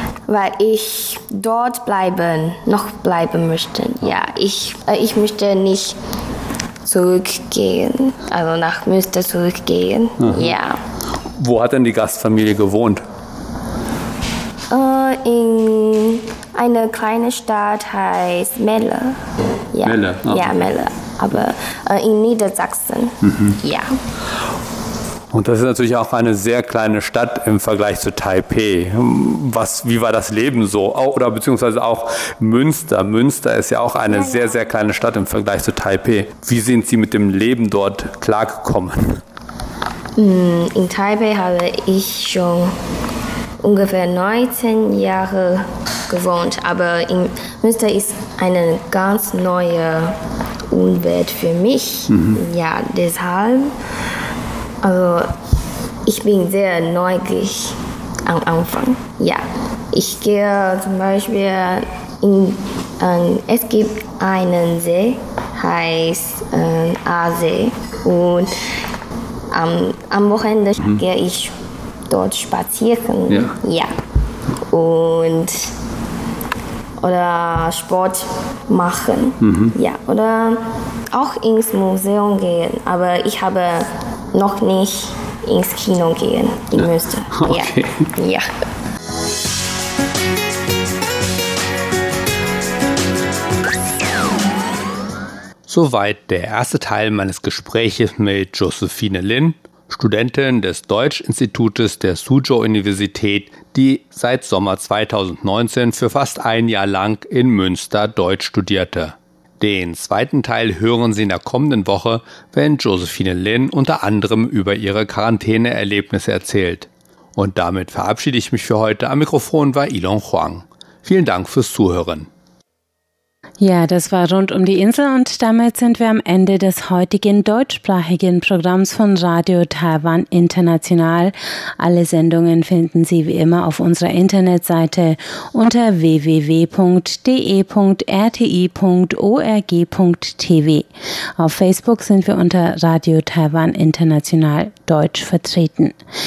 weil ich dort bleiben, noch bleiben möchte. Ja, ich, äh, ich möchte nicht zurückgehen, also nach Münster zurückgehen. Mhm. Ja. Wo hat denn die Gastfamilie gewohnt? In einer kleinen Stadt heißt Melle. Ja. Melle? Oh. Ja, Melle. Aber äh, in Niedersachsen. Mhm. Ja. Und das ist natürlich auch eine sehr kleine Stadt im Vergleich zu Taipei. Was, wie war das Leben so? Oder beziehungsweise auch Münster. Münster ist ja auch eine ja, sehr, sehr kleine Stadt im Vergleich zu Taipei. Wie sind Sie mit dem Leben dort klargekommen? Mm, in Taipei habe ich schon ungefähr 19 Jahre gewohnt, aber in Münster ist eine ganz neue Umwelt für mich. Mhm. Ja, deshalb also ich bin sehr neugierig am Anfang. Ja, ich gehe zum Beispiel in, äh, es gibt einen See, heißt äh, Aasee und am, am Wochenende mhm. gehe ich dort spazieren. Ja. ja. Und oder Sport machen. Mhm. Ja, oder auch ins Museum gehen. Aber ich habe noch nicht ins Kino gehen. Die ja. müsste. Okay. Ja. ja. Soweit der erste Teil meines Gespräches mit Josephine Lin, Studentin des Deutschinstitutes der Suzhou Universität, die seit Sommer 2019 für fast ein Jahr lang in Münster Deutsch studierte. Den zweiten Teil hören Sie in der kommenden Woche, wenn Josephine Lin unter anderem über ihre Quarantäneerlebnisse erzählt. Und damit verabschiede ich mich für heute. Am Mikrofon war Ilon Huang. Vielen Dank fürs Zuhören. Ja, das war rund um die Insel und damit sind wir am Ende des heutigen deutschsprachigen Programms von Radio Taiwan International. Alle Sendungen finden Sie wie immer auf unserer Internetseite unter www.de.rti.org.tv. Auf Facebook sind wir unter Radio Taiwan International Deutsch vertreten.